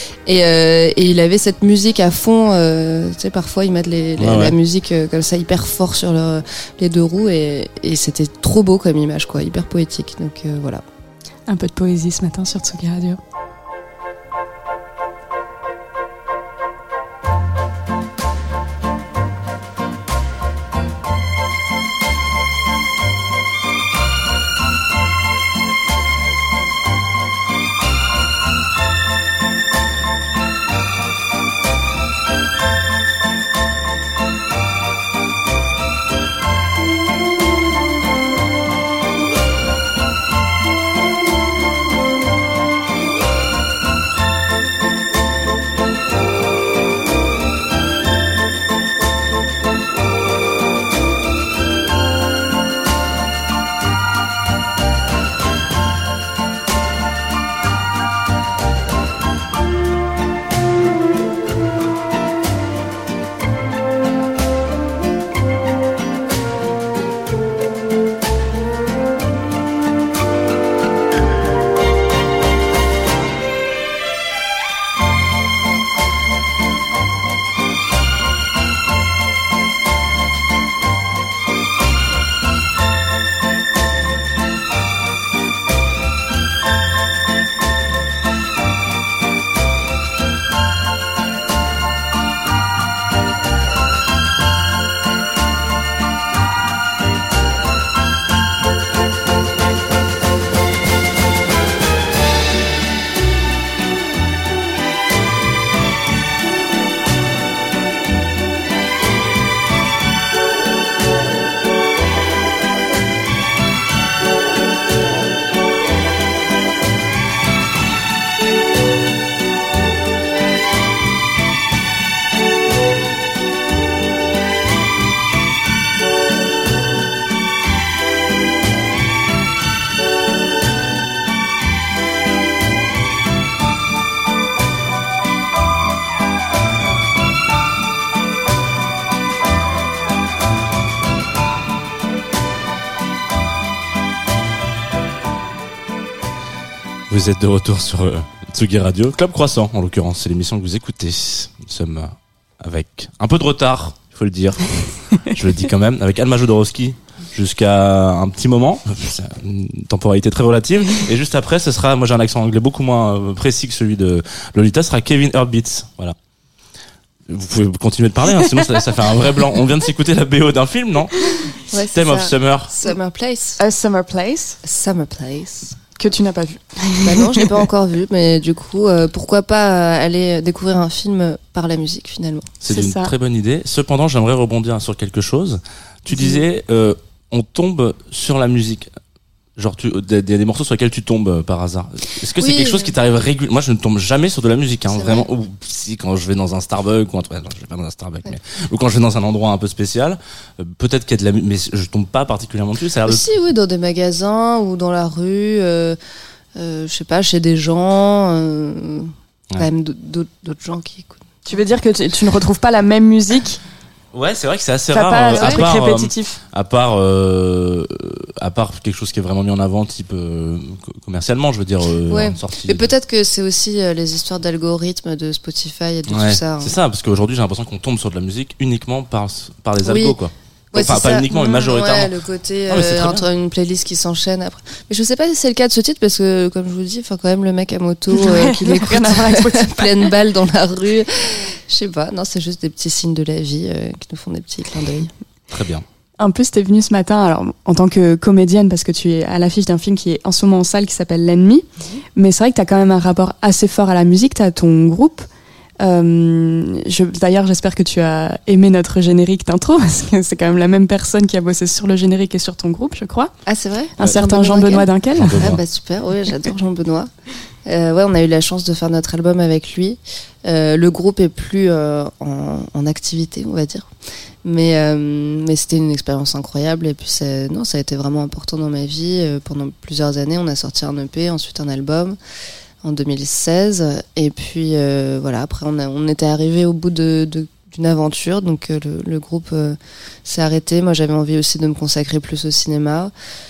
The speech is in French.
Et, euh, et il avait cette musique à fond. tu sais, parfois ils mettent les, la musique comme ça hyper fort sur les deux roues, et, et c'était trop beau comme image, quoi, hyper poétique. Donc voilà. Un peu de poésie ce matin sur Tsugi Radio. Vous êtes de retour sur euh, Tsugi Radio, Club Croissant en l'occurrence, c'est l'émission que vous écoutez. Nous sommes euh, avec un peu de retard, il faut le dire. Je le dis quand même, avec Alma Jodorowsky jusqu'à un petit moment, une temporalité très relative. Et juste après, ce sera, moi j'ai un accent anglais beaucoup moins euh, précis que celui de Lolita, ce sera Kevin Herbitz. Voilà. Vous pouvez continuer de parler, hein, sinon ça, ça fait un vrai blanc. On vient de s'écouter la BO d'un film, non? Ouais, Theme of. Summer. Summer Place. A Summer Place, Summer Place. Que tu n'as pas vu. Bah non, je l'ai pas encore vu, mais du coup, euh, pourquoi pas euh, aller découvrir un film par la musique finalement. C'est C'est une ça. très bonne idée. Cependant, j'aimerais rebondir sur quelque chose. Tu disais, euh, on tombe sur la musique. Genre, tu, des, des- des morceaux sur lesquels tu tombes euh, par hasard. Est-ce que c'est quelque chose qui t'arrive régulièrement? Moi, je ne tombe jamais sur de la musique, hein, vraiment. Ou si quand je vais dans un Starbucks ou un truc, non, je vais pas dans un Starbucks, mais ou quand je vais dans un endroit un peu spécial, euh, peut-être qu'il y a de la, mu- mais je tombe pas particulièrement dessus. Ça a de- Aussi, oui, dans des magasins ou dans la rue, euh, euh, je sais pas, chez des gens, euh, quand même d'autres d'autres gens qui écoutent. Tu veux dire que tu, tu ne retrouves pas la même musique Ouais, c'est vrai que c'est assez T'as rare. pas euh, à truc part, euh, répétitif à part euh, à part quelque chose qui est vraiment mis en avant type euh, co- commercialement je veux dire euh, Ouais. en sortie Mais peut-être que c'est aussi euh, les histoires d'algorithmes de Spotify et de Ouais, tout ça. hein. c'est ça parce qu'aujourd'hui j'ai l'impression qu'on tombe sur de la musique uniquement par par les Oui. algos quoi Ouais, enfin pas ça. uniquement mais Mmh, majoritairement Ouais, le côté Ah, euh, entre une playlist qui s'enchaîne après. Mais je sais pas si c'est le cas de ce titre parce que, comme je vous dis, enfin quand même le mec à moto euh, qui l'écoute pleine balle dans la rue, je sais pas. Non, c'est juste des petits signes de la vie euh, qui nous font des petits clins d'œil. très bien Un peu, c'était venu ce matin, alors en tant que comédienne, parce que tu es à l'affiche d'un film qui est en ce moment en salle qui s'appelle L'ennemi. Mais c'est vrai que tu as quand même un rapport assez fort à la musique, tu as ton groupe. Euh, je- D'ailleurs, j'espère que tu as aimé notre générique d'intro, parce que c'est quand même la même personne qui a bossé sur le générique et sur ton groupe, je crois. Ah, c'est vrai? Un certain Jean-Benoît Jean-Benoît Dunkel. Ah bah super, oui, j'adore Jean Benoît. Euh, ouais, on a eu la chance de faire notre album avec lui. Euh, le groupe est plus euh, en, en activité, on va dire. Mais, euh, mais c'était une expérience incroyable et puis non, ça a été vraiment important dans ma vie. Euh, pendant plusieurs années, on a sorti un EP, ensuite un album en 2016 et puis euh, voilà. Après, on, a, on était arrivé au bout d'une aventure, donc euh, le, le groupe euh, s'est arrêté. Moi, j'avais envie aussi de me consacrer plus au cinéma.